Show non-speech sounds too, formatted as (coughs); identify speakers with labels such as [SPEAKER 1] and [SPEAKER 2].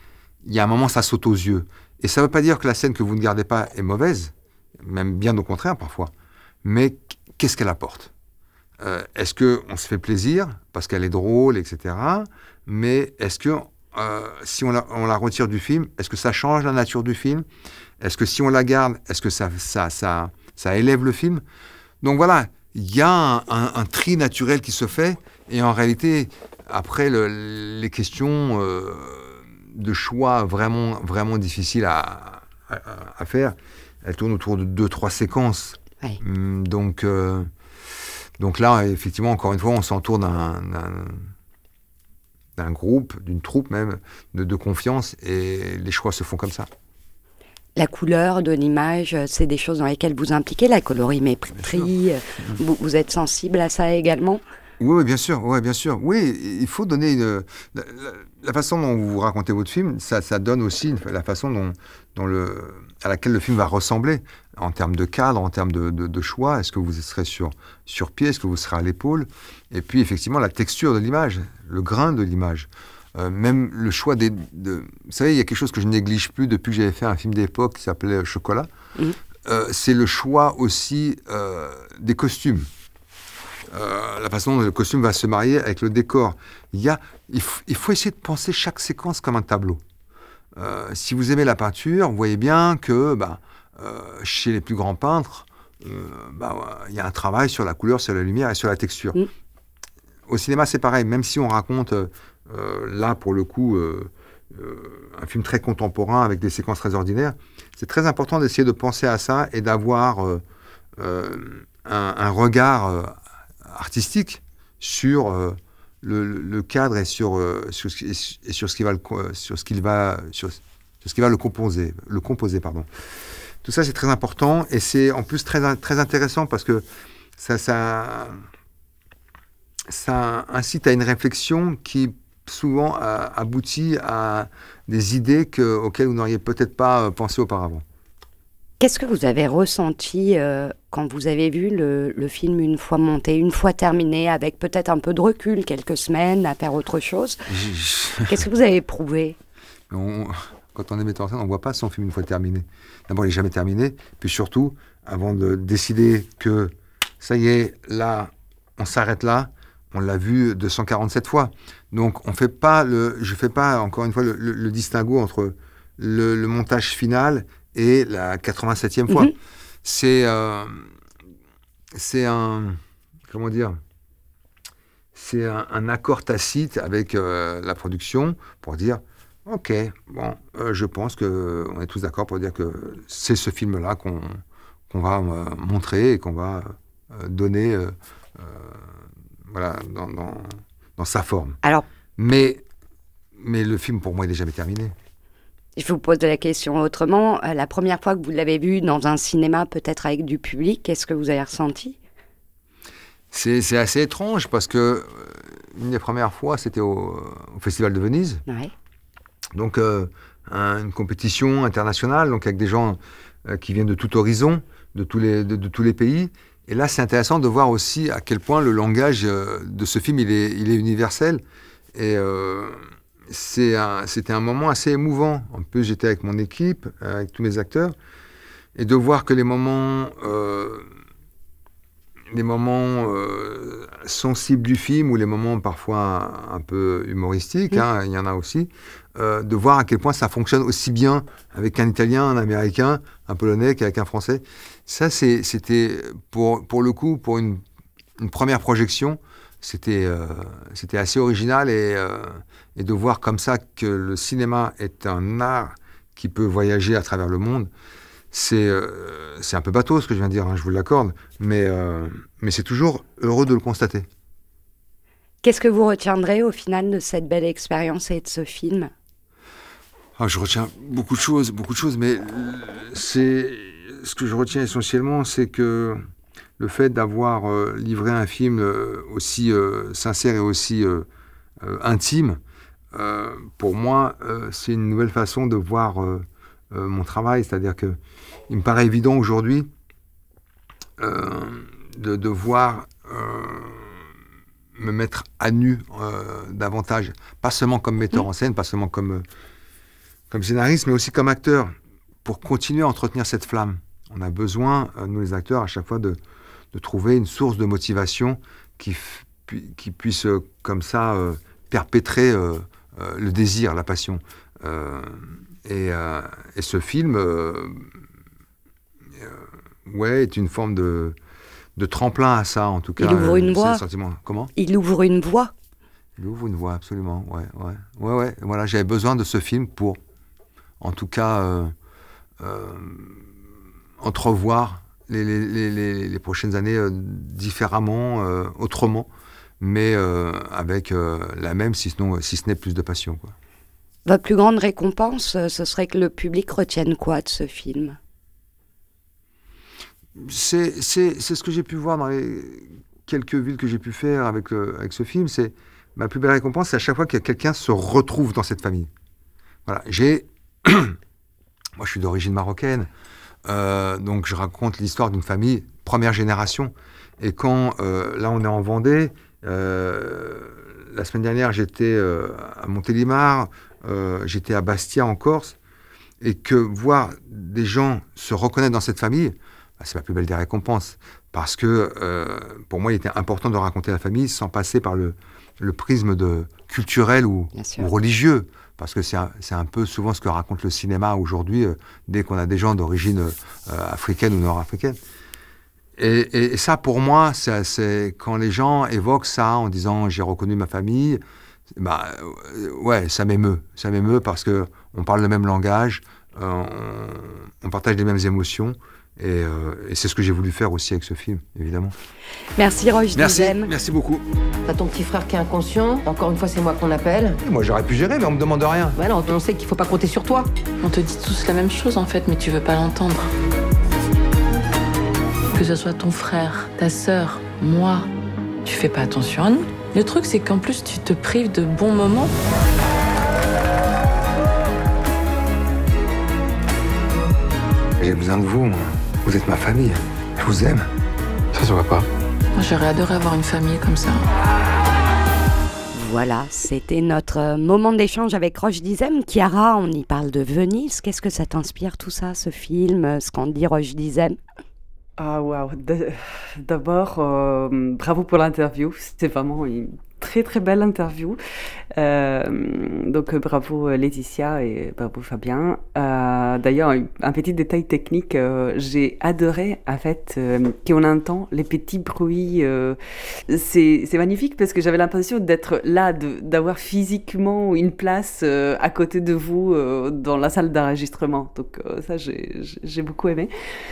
[SPEAKER 1] Il y a un moment, ça saute aux yeux. Et ça ne veut pas dire que la scène que vous ne gardez pas est mauvaise, même bien au contraire parfois. Mais qu'est-ce qu'elle apporte? Euh, Est-ce qu'on se fait plaisir parce qu'elle est drôle, etc. Mais est-ce que euh, si on la, retire du film, est-ce que ça change la nature du film? Est-ce que si on la garde, est-ce que ça, ça, ça, ça, élève le film? Donc voilà, il y a un, un, tri naturel qui se fait. Et en réalité, après, le, les questions... Euh, de choix vraiment, vraiment difficiles à, à, faire. Elle tourne autour de deux, trois séquences. Hum, donc, euh, donc là, effectivement, encore une fois, on s'entoure d'un d'un groupe, d'une troupe même, de, de, confiance, et les choix se font comme ça.
[SPEAKER 2] La couleur de l'image, c'est des choses dans lesquelles vous impliquez, la colorimétrie, vous, vous êtes sensible à ça également?
[SPEAKER 1] Oui, bien sûr, ouais, bien sûr. Oui, il faut donner une, la, façon dont vous racontez votre film, ça, ça donne aussi la façon dont, dont, le, à laquelle le film va ressembler en termes de cadre, en termes de, de, choix. Est-ce que vous serez sur, sur pied, est-ce que vous serez à l'épaule? Et puis effectivement la texture de l'image, le grain de l'image. Euh, même le choix des. De... Vous savez, il y a quelque chose que je néglige plus depuis que j'avais fait un film d'époque qui s'appelait Chocolat. Mmh. Euh, c'est le choix aussi euh, des costumes. La façon dont le costume va se marier avec le décor. Il, y a, il, faut essayer de penser chaque séquence comme un tableau. Si vous aimez la peinture, vous voyez bien que bah, chez les plus grands peintres, bah, il y a un travail sur la couleur, sur la lumière et sur la texture. Mm. Au cinéma, c'est pareil, même si on raconte, là, pour le coup, un film très contemporain avec des séquences très ordinaires, c'est très important d'essayer de penser à ça et d'avoir un, regard artistique sur euh, le, cadre et sur, euh, sur, ce qui va le, sur ce va sur, ce qui va le composer le composer pardon. Tout ça c'est très important et c'est en plus très très intéressant parce que ça ça ça incite à une réflexion qui souvent aboutit à des idées que, auxquelles vous n'auriez peut-être pas euh, pensé auparavant.
[SPEAKER 2] Qu'est-ce que vous avez ressenti euh, quand vous avez vu le, film une fois monté, une fois terminé, avec peut-être un peu de recul, quelques semaines à faire autre chose Qu'est-ce que vous avez éprouvé
[SPEAKER 1] Quand on est metteur en scène, on ne voit pas son film une fois terminé. D'abord, il n'est jamais terminé. Puis surtout, avant de décider que ça y est, là, on s'arrête là, on l'a vu 247 fois. Donc, on fait pas le, je ne fais pas, encore une fois, le, distinguo entre le, le montage final et la 87e fois. Mhm. C'est euh, c'est un comment dire c'est un, accord tacite avec euh, la production pour dire ok bon euh, je pense que on est tous d'accord pour dire que c'est ce film là qu'on qu'on va montrer et qu'on va donner voilà dans, dans, dans, sa forme.
[SPEAKER 2] Alors
[SPEAKER 1] mais mais le film pour moi il n'est jamais terminé.
[SPEAKER 2] Je vous pose la question autrement. Euh, la première fois que vous l'avez vu dans un cinéma, peut-être avec du public, qu'est-ce que vous avez ressenti?
[SPEAKER 1] C'est, assez étrange parce que euh, une des premières fois, c'était au, Festival de Venise. Donc, euh, une compétition internationale, donc avec des gens qui viennent de tout horizon, de tous les, de, tous les pays. Et là, c'est intéressant de voir aussi à quel point le langage de ce film, il est, il est universel. Et c'était un moment assez émouvant. En plus, j'étais avec mon équipe, avec tous mes acteurs, et de voir que les moments, euh, les moments euh, sensibles du film ou les moments parfois un, peu humoristiques, hein, il y en a aussi, euh, de voir à quel point ça fonctionne aussi bien avec un Italien, un Américain, un Polonais qu'avec un Français. Ça, c'était pour, pour le coup, pour une, une première projection, c'était c'était assez original et et de voir comme ça que le cinéma est un art qui peut voyager à travers le monde, c'est euh, un peu bateau ce que je viens de dire, hein, je vous l'accorde, mais, euh, mais c'est toujours heureux de le constater.
[SPEAKER 2] Qu'est-ce que vous retiendrez au final de cette belle expérience et de ce film?
[SPEAKER 1] Ah, Je retiens beaucoup de choses, beaucoup de choses, mais c'est ce que je retiens essentiellement, c'est que le fait d'avoir euh, livré un film euh, aussi euh, sincère et aussi intime, pour moi, c'est une nouvelle façon de voir mon travail. C'est-à-dire que il me paraît évident aujourd'hui de devoir me mettre à nu davantage, pas seulement comme metteur en scène, pas seulement comme, comme scénariste, mais aussi comme acteur, pour continuer à entretenir cette flamme. On a besoin, nous les acteurs, à chaque fois de, de trouver une source de motivation qui, qui puisse euh, comme ça euh, perpétrer euh, le désir, la passion. Et, et, ce film, ouais, est une forme de, de tremplin à ça, en tout cas.
[SPEAKER 2] Il ouvre une voie.
[SPEAKER 1] Comment?
[SPEAKER 2] Il ouvre une voie.
[SPEAKER 1] Il ouvre une voie, absolument. Ouais, ouais, ouais, ouais. Voilà, j'avais besoin de ce film pour, en tout cas, entrevoir les, prochaines années euh, différemment, euh, autrement, mais euh, avec la même, si, si ce n'est plus de passion. Quoi.
[SPEAKER 2] Votre plus grande récompense, ce serait que le public retienne quoi de ce film?
[SPEAKER 1] C'est, ce que j'ai pu voir dans les quelques villes que j'ai pu faire avec, avec ce film. C'est ma plus belle récompense, c'est à chaque fois que quelqu'un se retrouve dans cette famille. Voilà, j'ai, (coughs) moi, je suis d'origine marocaine. Euh, donc je raconte l'histoire d'une famille première génération. Et quand euh, là on est en Vendée, euh, la semaine dernière j'étais à Montélimar, j'étais à Bastia en Corse, et que voir des gens se reconnaître dans cette famille, bah, c'est la plus belle des récompenses. Parce que pour moi il était important de raconter la famille sans passer par le, prisme de culturel ou religieux parce que c'est un, peu souvent ce que raconte le cinéma aujourd'hui, euh, dès qu'on a des gens d'origine euh, africaine ou nord-africaine. Et, ça, pour moi, c'est quand les gens évoquent ça en disant j'ai reconnu ma famille, bah euh, ouais, ça m'émeut, ça m'émeut parce que on parle le même langage, on partage les mêmes émotions. Euh, et, c'est ce que j'ai voulu faire aussi avec ce film, évidemment.
[SPEAKER 2] Merci Roche
[SPEAKER 1] Merci, merci beaucoup.
[SPEAKER 3] T'as ton petit frère qui est inconscient. Encore une fois, c'est moi qu'on appelle.
[SPEAKER 1] Moi, j'aurais pu gérer, mais on me demande rien.
[SPEAKER 3] Ouais, non, on sait qu'il faut pas compter sur toi.
[SPEAKER 4] On te dit tous la même chose en fait, mais tu veux pas l'entendre. Que ce soit ton frère, ta sœur, moi, tu fais pas attention à nous. Le truc, c'est qu'en plus, tu te prives de bons moments.
[SPEAKER 1] J'ai besoin de vous, moi. Vous êtes ma famille. Je vous aime.
[SPEAKER 5] Ça se voit pas.
[SPEAKER 4] Moi, j'aurais adoré avoir une famille comme ça.
[SPEAKER 2] Voilà, c'était notre moment d'échange avec Roche Dizem. Chiara, on y parle de Venise. Qu'est-ce que ça t'inspire tout ça, ce film, ce qu'en dit Roche Dizem?
[SPEAKER 6] Ah waouh D'abord, euh, bravo pour l'interview. C'était vraiment une très très belle interview. Euh, donc bravo Laetitia et bravo Fabien. Euh, d'ailleurs, un petit détail technique, euh, j'ai adoré en fait qu'on entend les petits bruits. c'est magnifique parce que j'avais l'impression d'être là, d'avoir physiquement une place à côté de vous dans la salle d'enregistrement. Donc ça, j'ai beaucoup aimé.